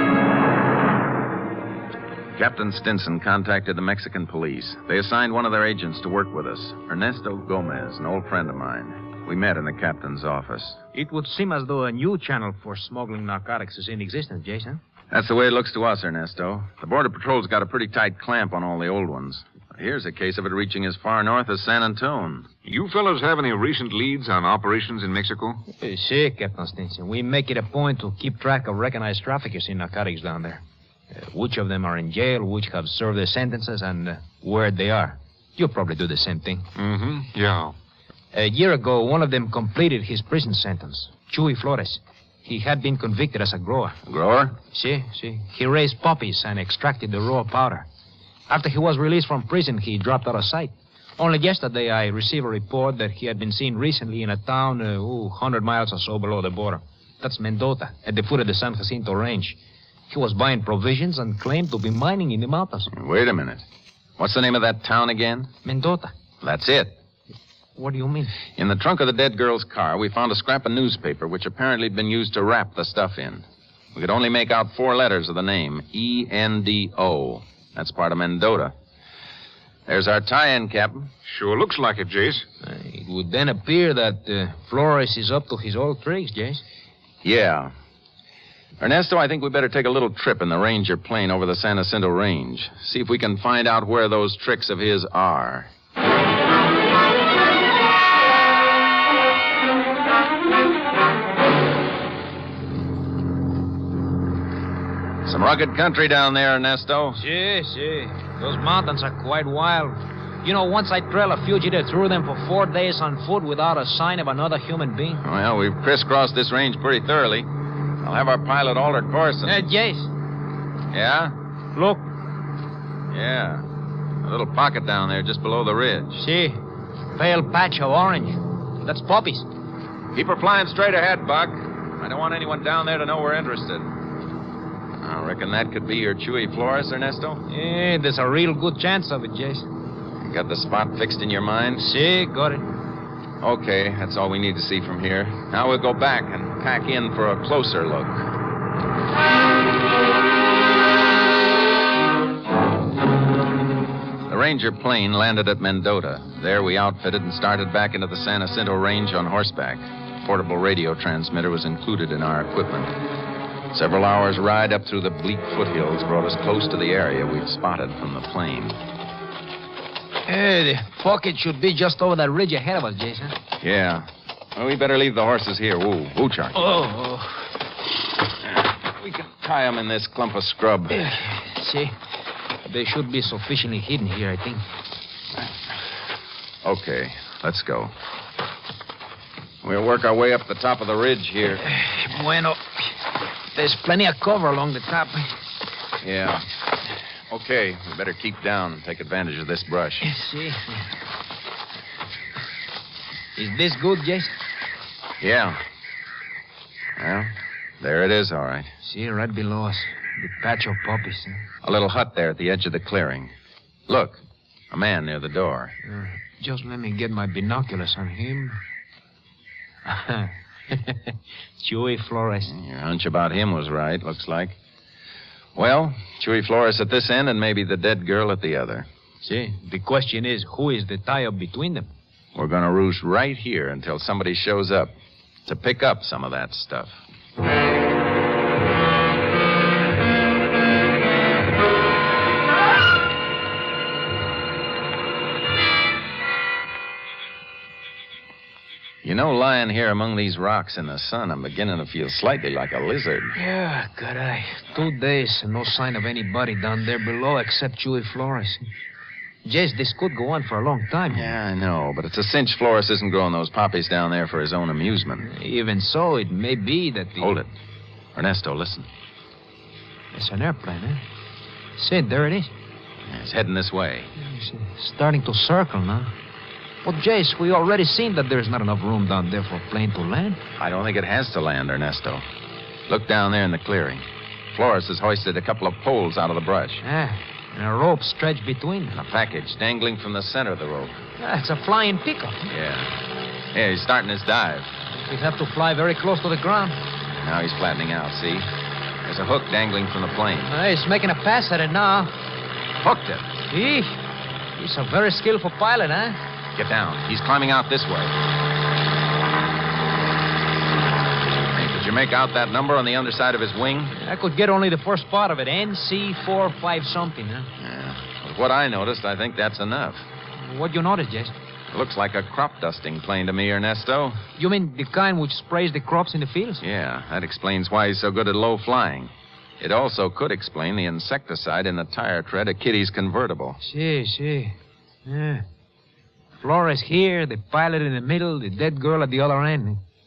Captain Stinson contacted the Mexican police. They assigned one of their agents to work with us, Ernesto Gomez, an old friend of mine. We met in the captain's office. It would seem as though a new channel for smuggling narcotics is in existence, Jason. That's the way it looks to us, Ernesto. The Border Patrol's got a pretty tight clamp on all the old ones. Here's a case of it reaching as far north as San Antone. You fellows have any recent leads on operations in Mexico? Uh, See, Captain Stinson, we make it a point to keep track of recognized traffickers in narcotics down there. Uh, which of them are in jail, which have served their sentences, and uh, where they are. You'll probably do the same thing. Mm-hmm. Yeah. A year ago, one of them completed his prison sentence. Chuy Flores. He had been convicted as a grower. Grower? See, see. He raised poppies and extracted the raw powder. After he was released from prison, he dropped out of sight. Only yesterday I received a report that he had been seen recently in a town, uh, ooh, 100 miles or so below the border. That's Mendota, at the foot of the San Jacinto Range. He was buying provisions and claimed to be mining in the mountains. Wait a minute. What's the name of that town again? Mendota. That's it. What do you mean? In the trunk of the dead girl's car, we found a scrap of newspaper which apparently had been used to wrap the stuff in. We could only make out four letters of the name E N D O. That's part of Mendota. There's our tie in, Captain. Sure looks like it, Jace. Uh, it would then appear that uh, Flores is up to his old tricks, Jace. Yeah. Ernesto, I think we better take a little trip in the Ranger plane over the San Jacinto Range. See if we can find out where those tricks of his are. Some rugged country down there, Ernesto. Si, si. Those mountains are quite wild. You know, once I trail a fugitive through them for four days on foot without a sign of another human being. Well, we've crisscrossed this range pretty thoroughly. I'll have our pilot alter course and... Uh, Jace, Yeah? look. Yeah. A little pocket down there just below the ridge. See, pale patch of orange. That's poppies. Keep her flying straight ahead, Buck. I don't want anyone down there to know we're interested. I reckon that could be your Chuy Flores, Ernesto. Yeah, there's a real good chance of it, Jace. You got the spot fixed in your mind? See, got it. Okay, that's all we need to see from here. Now we'll go back and pack in for a closer look. The Ranger plane landed at Mendota. There we outfitted and started back into the San Jacinto Range on horseback. Portable radio transmitter was included in our equipment. Several hours' ride up through the bleak foothills brought us close to the area we'd spotted from the plane. Hey, the pocket should be just over that ridge ahead of us, Jason. Yeah. Well, we better leave the horses here. Woo, woo, Chuck. Oh, oh, We can tie them in this clump of scrub. oh. See, they should be sufficiently hidden here, I think. Okay, let's go. We'll work our way up the top of the ridge here. Bueno, there's plenty of cover along the top. Yeah. Okay, we better keep down and take advantage of this brush. Yes, See. Is this good, Jason? Yeah. Well, there it is, all right. See, right below us, the patch of poppies. huh? A little hut there at the edge of the clearing. Look, a man near the door. Uh, just let me get my binoculars on him. Chuy Flores. Your hunch about him was right, looks like. Well, Chuy Flores at this end and maybe the dead girl at the other. See, the question is, who is the tie-up between them? We're going to roost right here until somebody shows up to pick up some of that stuff. You know, lying here among these rocks in the sun, I'm beginning to feel slightly like a lizard. Yeah, good eye. Two days and no sign of anybody down there below except Chuy Flores. Jace, this could go on for a long time. Yeah, I know, but it's a cinch Flores isn't growing those poppies down there for his own amusement. Even so, it may be that the... Hold it. Ernesto, listen. It's an airplane, eh? Sid, there it is. It's heading this way. It's starting to circle now. Well, Jace, we already seen that there's not enough room down there for a plane to land. I don't think it has to land, Ernesto. Look down there in the clearing. Flores has hoisted a couple of poles out of the brush. Ah, and a rope stretched between them. A package dangling from the center of the rope. Ah, it's a flying pickup. Yeah. Yeah, he's starting his dive. We'd have to fly very close to the ground. Now he's flattening out, see? There's a hook dangling from the plane. Ah, he's making a pass at it now. Hooked it. He, he's a very skillful pilot, huh? Get down. He's climbing out this way. Hey, did you make out that number on the underside of his wing? I could get only the first part of it. NC45 something, huh? Yeah. With what I noticed, I think that's enough. What you notice, Jace? Looks like a crop dusting plane to me, Ernesto. You mean the kind which sprays the crops in the fields? Yeah, that explains why he's so good at low flying. It also could explain the insecticide in the tire tread of Kitty's convertible. See, see. Yeah. Flores here, the pilot in the middle, the dead girl at the other end.